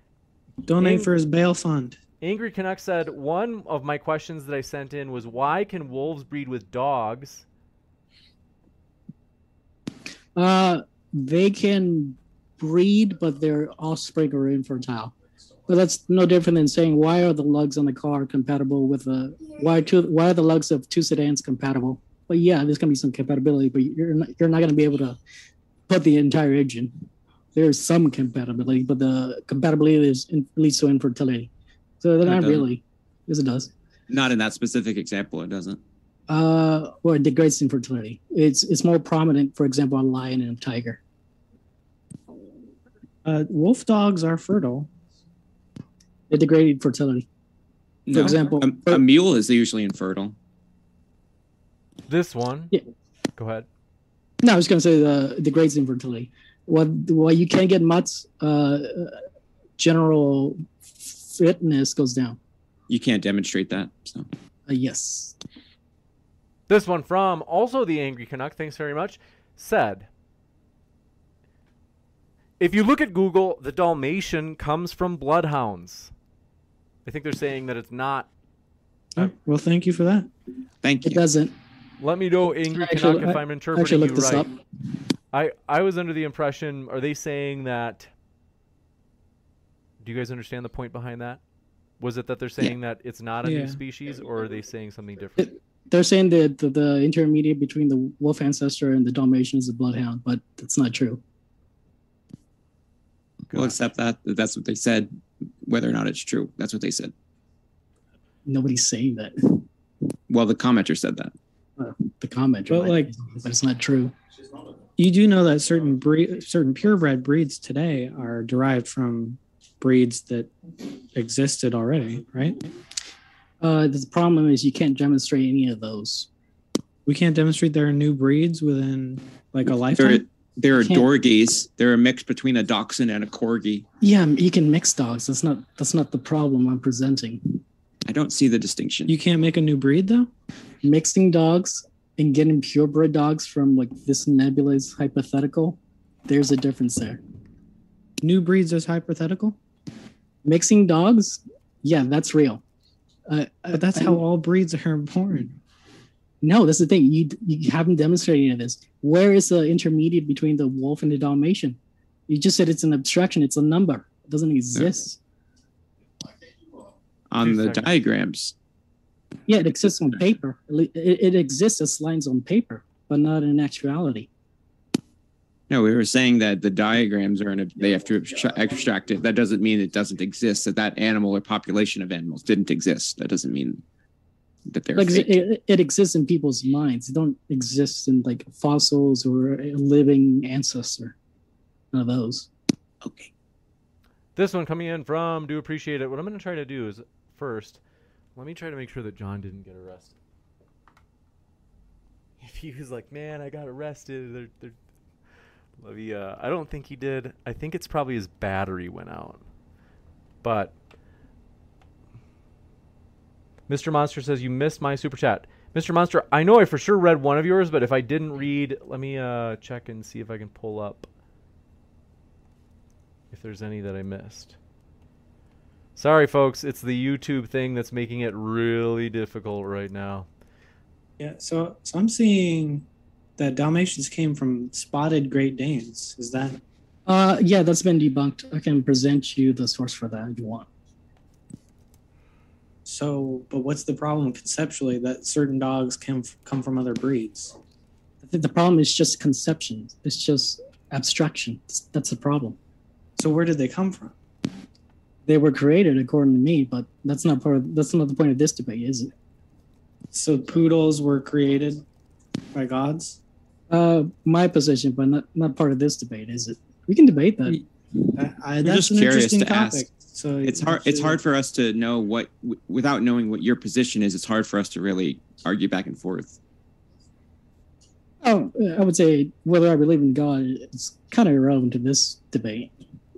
Donate for his bail fund. Angry Canuck said one of my questions that I sent in was why can wolves breed with dogs? Uh, they can breed, but their offspring are infertile. But that's no different than saying why are the lugs on the car compatible with a why are two why are the lugs of two sedans compatible? Well, yeah, there's gonna be some compatibility, but you're not, you're not gonna be able to put the entire engine. There's some compatibility, but the compatibility is in, leads to infertility. So they're not doesn't. really. Yes, it does. Not in that specific example. It doesn't. Uh, or it degrades infertility. It's it's more prominent, for example, on lion and tiger. Uh, wolf dogs are fertile. It degrades fertility. For No. example, a, a mule is usually infertile. This one. Yeah. Go ahead. No, I was going to say the it degrades infertility. what well you can't get mutts uh general fitness goes down You can't demonstrate that. So uh, yes This one from also the Angry Canuck, thanks very much, said If you look at Google, the Dalmatian comes from bloodhounds. I think they're saying that it's not. Oh, well, thank you for that. thank you. it doesn't Let me know, Angry Actually, Canuck, if I- I'm I interpreting actually you this right. up I, I was under the impression, are they saying that? Do you guys understand the point behind that? Was it that they're saying that it's not a Yeah. new species, or are they saying something different? they're saying that the, the intermediate between the wolf ancestor and the dalmatian is a bloodhound but that's not true We'll accept that. that That's what they said. Whether or not it's true, that's what they said. nobody's saying that Well, the commenter said that. the comment But, like- but it's not true You do know that certain breed, certain purebred breeds today are derived from breeds that existed already, right? uh the problem is you can't demonstrate any of those We can't demonstrate there are new breeds within like a There, lifetime. There are Can't- dorgies. They're a mix between a dachshund and a corgi. yeah you can mix dogs that's not that's not the problem i'm presenting I don't see the distinction. You can't make a new breed though. mixing dogs and getting purebred dogs from like this nebulous hypothetical there's a difference there New breeds is hypothetical, mixing dogs yeah that's real uh, but that's I- how all breeds are born. No that's the thing you you haven't demonstrated any of this where is the intermediate between the wolf and the dalmatian you just said it's an abstraction it's a number it doesn't exist on Two the seconds. diagrams. yeah it exists on paper it, it exists as lines on paper but not in actuality No, we were saying that the diagrams are in a, they have to abstra- extract it. That doesn't mean it doesn't exist. That that animal or population of animals didn't exist. That doesn't mean that they're like fake. it, it exists in people's minds. It don't exist in like fossils or a living ancestor. None of those. okay. This one coming in from do appreciate it. What I'm going to try to do is first, let me try to make sure that John didn't get arrested. If he was like, "Man, I got arrested," they're, they're, let me, uh, I don't think he did. I think it's probably his battery went out. But Mr. Monster says you missed my super chat. Mr. Monster, I know I for sure read one of yours, but if I didn't read, let me uh, check and see if I can pull up if there's any that I missed. Sorry, folks, it's the YouTube thing that's making it really difficult right now. Yeah, so so I'm seeing that Dalmatians came from spotted Great Danes. Is that Uh, yeah, that's been debunked. I can present you the source for that if you want. So? But what's the problem conceptually that certain dogs can f- come from other breeds? I think the problem is just conception. It's just abstraction. That's the problem. So where did they come from? They were created according to me, but that's not part. Of, that's not the point of this debate, is it? So poodles were created by gods. Uh, my position, but not not part of this debate, is it? We can debate that. I, I, that's just an curious interesting to ask. So It's hard. It's hard for us to know what, w- without knowing what your position is. It's hard for us to really argue back and forth. Oh, I would say whether I believe in God is kind of irrelevant to this debate.